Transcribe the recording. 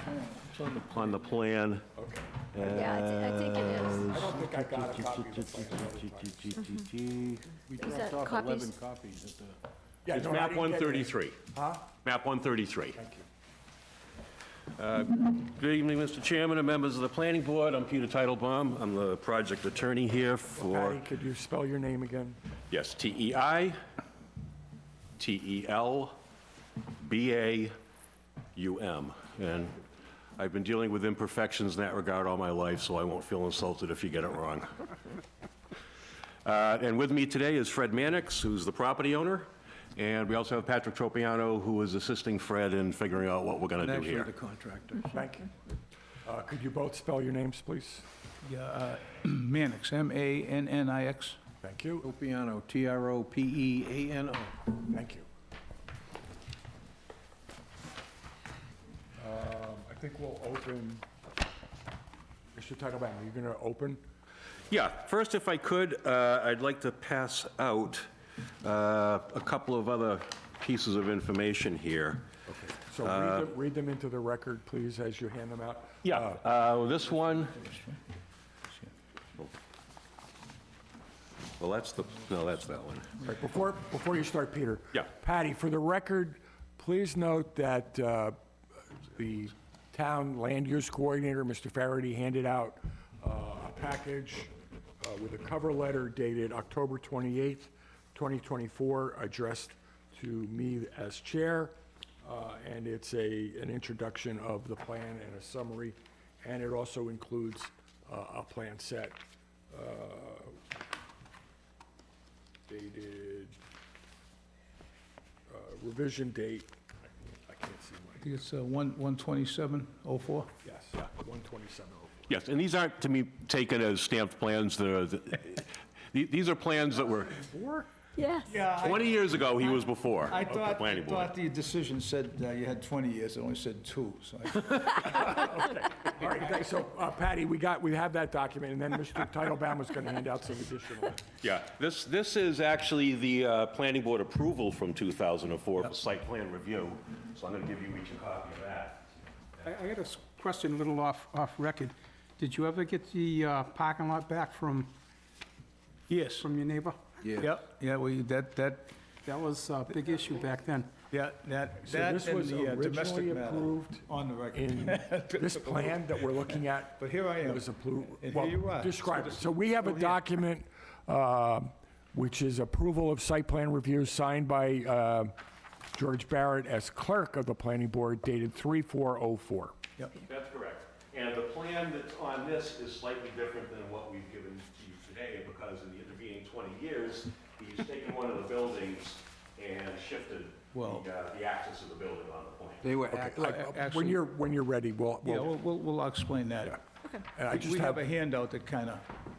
on the plan. Yeah, I thi- I think it is. I don't think I got a copy of the plan. We Is that dropped off copies? 11 copies at the... Yeah, It's no, I map didn't get that. 133. Huh? Map 133. Thank you. Good evening, Mr. Chairman and members of the planning board. I'm Peter Titlebaum. I'm the project attorney here for, Patty, could you spell your name again? yes, E T-E-I, T-E-L, B-A-U-M. And I've been dealing with imperfections in that regard all my life, so I won't feel insulted if you get it wrong. Uh, And with me today is Fred Mannix, who's the property owner, and we also have Patrick Tropiano, who is assisting Fred in figuring out what we're going to do Actually, here. the contractor. Thank you. Uh, Could you both spell your names, please? Yeah, uh, Mannix, M-A-N-N-I-X. Thank you, Tropiano, E. T-R-O-P-E-A-N-O. thank you. Um, I think we'll open, Mr. Titlebaum, are you going to open? Yeah, first, if I could, uh, I'd like to pass out uh, a couple of other pieces of information here. So Uh, read them- read them into the record, please, as you hand them out. Uh, Uh, This one... Well, that's the, no, that's that one. Right, Before, before you start, Peter. Yeah. Patty, for the record, please note that uh, the town land use coordinator, Mr. Faraday, handed out uh, a package uh, with a cover letter dated October 28th, 2024, addressed to me as chair, uh, and it's a, an introduction of the plan and a summary, and it also includes uh, a plan set dated, uh, revision date, I can't- I can't see I my, think it's uh, one- 12704. yes, 127. Yes, and these aren't, to me, taken as stamped plans, they're, the- the- these are plans that were, Yes. Yeah, 20 years ago, he was before, I of the thought, I planning board. thought the decision said uh, you had 20 years, it only said two, so I All right, okay, so uh, Patty, we got, we have that document, and then Mr. Titlebaum was going to hand out some additional. Yeah, this, this is actually the uh, planning board approval from 2004 for site plan review, so I'm going to give you each a copy of that. I I got a s- question, a little off, off record. Did you ever get the uh, parking lot back from, Yes. from your neighbor? Yep, yeah, we, that, that, That was a big issue back then. yeah, that, So that this and was the uh, domestic originally matter approved on the record. In this plan that we're looking at. But here I am, It was approved. and here you are. Describe it. So we have a document, uh, which is approval of site plan review signed by uh, George Barrett as clerk of the planning board dated 3404. Yep. That's correct. And the plan that's on this is slightly different than what we've given to you today, because in the intervening 20 years, he's taken one of the buildings and shifted the, Well- uh, the axis of the building on the plan. They were Okay, act- I- a- uh, When actually- you're, when you're ready, we'll, Yeah, we'll, we'll, we'll we'll explain that. and I We- just We have have a handout that kind of,